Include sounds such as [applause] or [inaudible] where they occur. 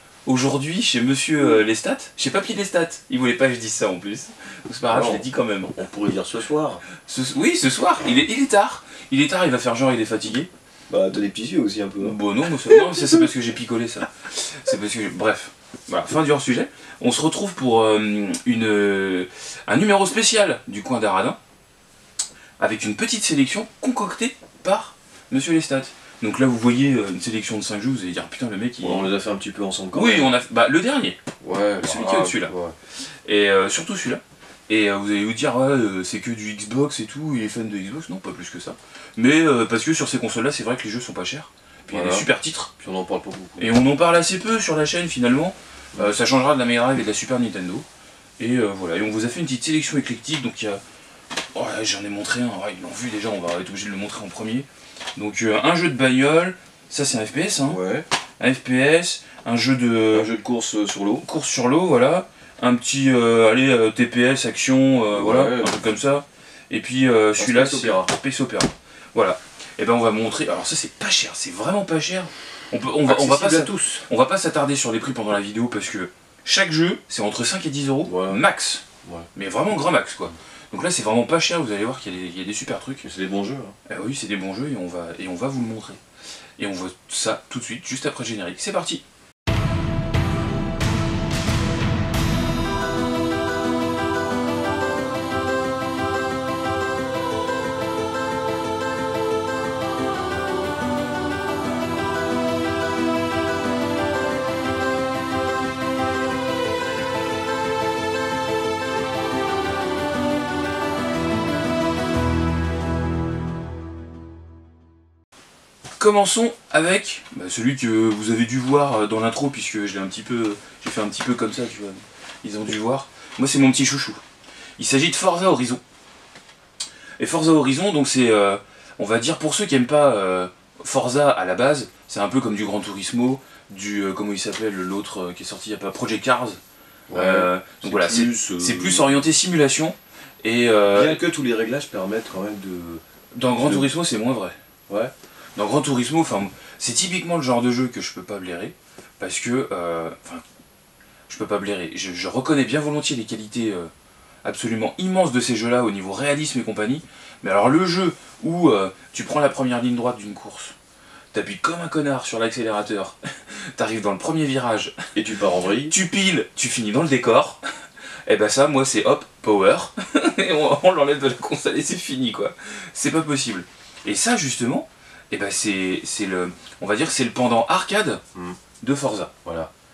Aujourd'hui, chez monsieur euh, Lestat, chez Papy Lestat, il voulait pas que je dise ça en plus. Donc c'est pas grave, je l'ai dit quand même. On pourrait dire ce soir. Ce- oui, ce soir, il est, il est tard. Il est tard, il va faire genre il est fatigué. Bah, t'as des petits yeux aussi un peu. hein. Bon non, mais ça, non, ça, c'est parce que j'ai picolé ça. C'est parce que j'ai- bref, voilà, fin du hors sujet. On se retrouve pour euh, une, euh, un numéro spécial du coin d'Aradin avec une petite sélection concoctée par Monsieur Lestat. Donc là, vous voyez euh, une sélection de 5 jeux, vous allez dire putain le mec il. Ouais, on les a fait un petit peu ensemble quand oui, même. on a bah, le dernier Ouais, celui bah, qui est au-dessus, là. ouais. et euh, surtout celui-là. Et euh, vous allez vous dire ouais euh, c'est que du Xbox et tout, il est fan de Xbox, non pas plus que ça. Mais parce que sur ces consoles là, c'est vrai que les jeux sont pas chers. Puis il y a des super titres. Puis on en parle pas beaucoup. Et on en parle assez peu sur la chaîne finalement. Ça changera de la Mega Drive et de la Super Nintendo. Et voilà, et on vous a fait une petite sélection éclectique. Donc il y a. Oh j'en ai montré un, ouais, ils l'ont vu déjà, on va être obligé de le montrer en premier. Donc euh, un jeu de bagnole, ça c'est un FPS, hein. Ouais. Un FPS, un jeu de Un jeu de course euh, sur l'eau. course sur l'eau, voilà. Un petit euh, allez, TPS, action, euh, voilà, Ouais. un truc comme ça. Et puis celui-là, c'est. Space Opera. Voilà. Et ben on va montrer. Alors ça c'est pas cher, c'est vraiment pas cher. On, peut, on, va, on, va pas à tous. on va pas s'attarder sur les prix pendant la vidéo parce que chaque jeu c'est entre 5 et 10 euros max. Ouais. Mais vraiment grand max quoi. Donc là c'est vraiment pas cher, vous allez voir qu'il y, a des- il y a des super trucs. C'est des bons jeux. hein. Ah oui c'est des bons jeux et on va, et on va vous le montrer. Et on voit ça tout de suite, juste après le générique. C'est parti Commençons avec bah, celui que vous avez dû voir euh, dans l'intro puisque je l'ai un petit peu, j'ai fait un petit peu comme ça, tu vois. Ils ont dû voir. Moi, c'est mon petit chouchou. Il s'agit de Forza Horizon. Et Forza Horizon, donc c'est, euh, on va dire pour ceux qui aiment pas euh, Forza à la base, c'est un peu comme du Gran Turismo, du euh, comment il s'appelle l'autre qui est sorti il y a pas Project Cars. Donc voilà, c'est plus orienté simulation. Et Bien que tous les réglages permettent quand même de. dans Gran de- Turismo, c'est moins vrai. Ouais. Dans Gran Turismo, enfin, c'est typiquement le genre de jeu que je peux pas blairer, parce que, euh, enfin, je peux pas blairer. Je, je reconnais bien volontiers les qualités euh, absolument immenses de ces jeux-là au niveau réalisme et compagnie, mais alors le jeu où euh, tu prends la première ligne droite d'une course, t'appuies comme un connard sur l'accélérateur, [laughs] t'arrives dans le premier virage, Et tu pars en vrille. [laughs] tu piles, tu finis dans le décor, [laughs] et ben ça, moi c'est hop, power, et on, on l'enlève de la console et c'est fini quoi. C'est pas possible. Et ça justement, et ben c'est c'est le, on va dire que c'est le pendant arcade Mm. de Forza. Voilà.